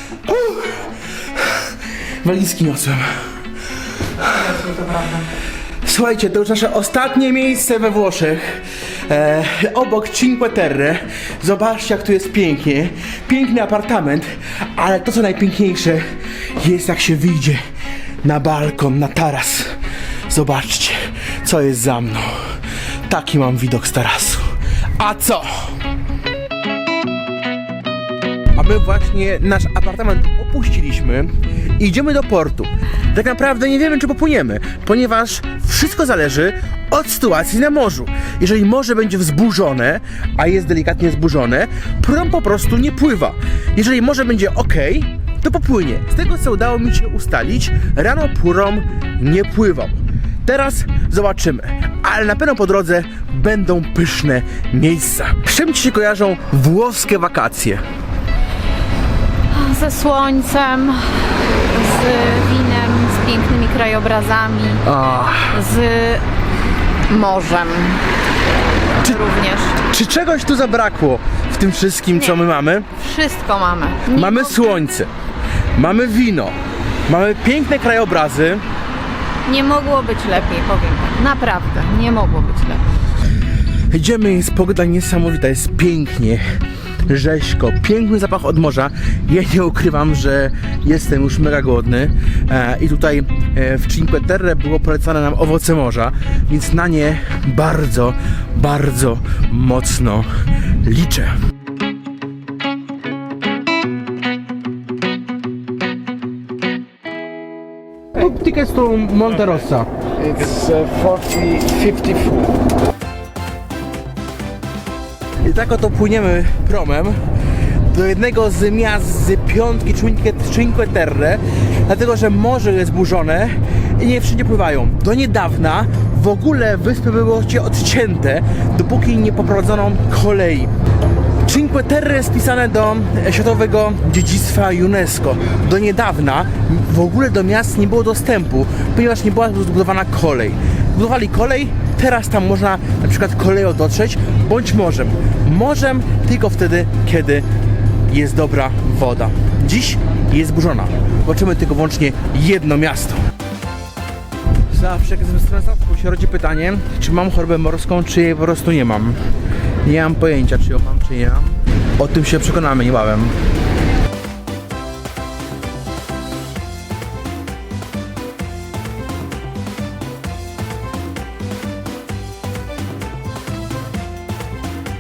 Uff. Walizki niosłem. Słuchajcie, to już nasze ostatnie miejsce we Włoszech. E, obok Cinque Terre. Zobaczcie, jak tu jest pięknie. Piękny apartament, ale to co najpiękniejsze jest jak się wyjdzie na balkon, na taras. Zobaczcie, co jest za mną. Taki mam widok z tarasu. A co? A my właśnie nasz apartament opuściliśmy i idziemy do portu. Tak naprawdę nie wiemy, czy popłyniemy, ponieważ wszystko zależy od sytuacji na morzu. Jeżeli morze będzie wzburzone, a jest delikatnie wzburzone, prom po prostu nie pływa. Jeżeli morze będzie ok, to popłynie. Z tego, co udało mi się ustalić, rano prom nie pływał. Teraz zobaczymy, ale na pewno po drodze będą pyszne miejsca. Z czym ci się kojarzą włoskie wakacje? Ze słońcem, z winem, z pięknymi krajobrazami, Ach. z morzem również. Czy czegoś tu zabrakło w tym wszystkim, co Nie. my mamy? Wszystko mamy. Nie Mamy słońce, mamy wino, mamy piękne krajobrazy. Nie mogło być lepiej, powiem tak. Naprawdę, nie mogło być lepiej. Idziemy, jest pogoda niesamowita, jest pięknie, rzeźko, piękny zapach od morza. Ja nie ukrywam, że jestem już mega głodny e, i tutaj e, w Cinque Terre było polecane nam owoce morza, więc na nie bardzo, bardzo mocno liczę. Tickets to Monte Rossa. It's uh, 40, 54. I tak oto płyniemy promem do jednego z miast z piątki Cinque, Terre, dlatego że morze jest burzone i nie wszędzie pływają. Do niedawna w ogóle wyspy były cię odcięte, dopóki nie poprowadzono kolei. Cinque Terre jest wpisane do Światowego Dziedzictwa UNESCO. Do niedawna w ogóle do miast nie było dostępu, ponieważ nie była zbudowana kolej. Budowali kolej, teraz tam można na przykład koleją dotrzeć, bądź morzem. Morzem tylko wtedy, kiedy jest dobra woda. Dziś jest burzona. Zobaczymy tylko wyłącznie jedno miasto. Zawsze stronę statku się rodzi pytanie, czy mam chorobę morską, czy jej po prostu nie mam. Nie mam pojęcia, czy ją mam, czy nie mam. O tym się przekonamy niebawem.